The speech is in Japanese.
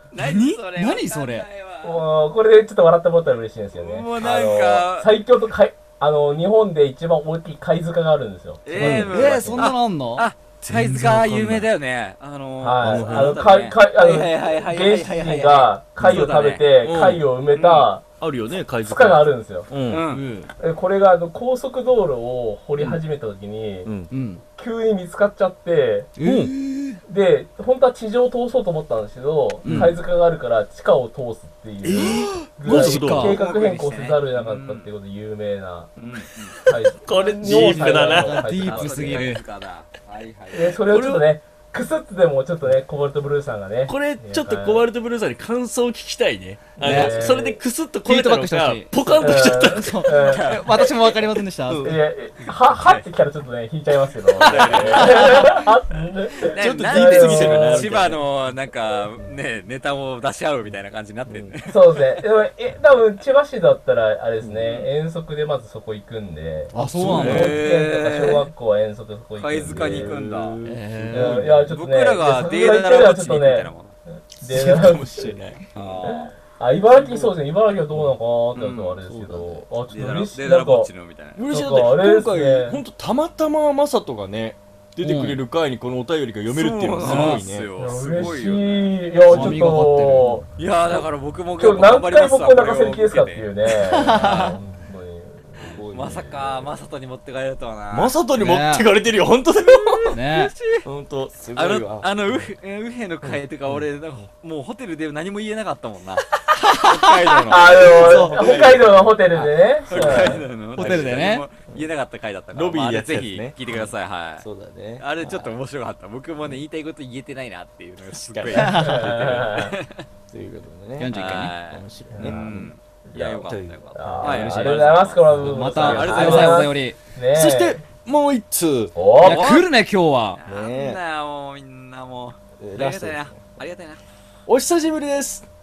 何それ何それわかんないわもうこれでちょっと笑ってもらったら嬉しいんですよね。もうなんかあの最強と貝、あの、日本で一番大きい貝塚があるんですよ。ええーーそんなのあんのあ貝塚有名だよねあのーはあい。あの、そうだ貝、ね貝、あの、はいはいはいはいはい原始人が貝を食べて、うん貝を埋めた、あるよ ね海負賊荷があるんですよ。うん、ううんん。えこれがあの高速道路を掘り始めた時に、うん急に見つかっちゃって、で、本当は地上を通そうと思ったんですけど、うん貝塚があるから地下を通すっていうぐらいマジか計画変更せざるを得なかったってことで有名なうん。貝塚。これジープだななディープすぎるはいはい。で、それをちょっとね、くすってでもちょっとね、コバルトブルーさんがね、これちょっとコバルトブルーさんに感想を聞きたいねあのねそれでクスッと超えたのフィードバッかクしてほしポカンときちゃったそうえーえ私も分かりませんでしたいや、は、はってきたらちょっとね、引いちゃいま すけど。あなちょっとなディープすぎてるな千葉の、なんか、ね、ネタを出し合うみたいな感じになってるね。そうですね。でも、え、多分、千葉市だったら、あれですね、遠足でまずそこ行くんで、あそうなん保だ育へ園とか小学校は遠足でそこ行くんで。貝塚に行くんだ。えうん。いや、ちょっと僕ね、らがでデータラボチに行くみたいなもん。桜行ったらちょっとね、ー、知らないあーであ、茨城、そうですね、茨城はどうなのかなってのはあれですけど、あ、ちデょーっとタラ嬉しデい。ータなラんボか、チのみたいな。嬉しいだそうっかあて今れですね回本当たまたまマサトがね出てくれる回にこのお便りが読めるっていうのがすそうなごんいでねいやよ。すご嬉いしよね。い。いや、ちょっ神が張と、いやーだから僕も今日何回僕お腹こすれりを切れ受すかけっていてうね。本当にまさかマサトに持って帰るとはなマサトに持ってかれてるよ本当だよね本当すごあいのわあのウヘウヘの会とか俺なんかもうホテルで何も言えなかったもんな北海道のあの、北海道のホテルでね。北海道のホテルでね何も言えなかった会だったからロビーまああでれやったやぜつねひ聞いてくださいはいそうだねあれちょっと面白かった僕もね言いたいこと言えてないなっていうのがすっごい確うんということでね41回ねはい面白いね、うんいやよかったよかったあはーありが嬉しいとうございます、この部分またあありりががとうとうござございいまますすお便りねえそしてもう一通おいや来るね今日はなんねだよもうみんなもうえあーりがラストたいですねなありがたいなお久しぶりです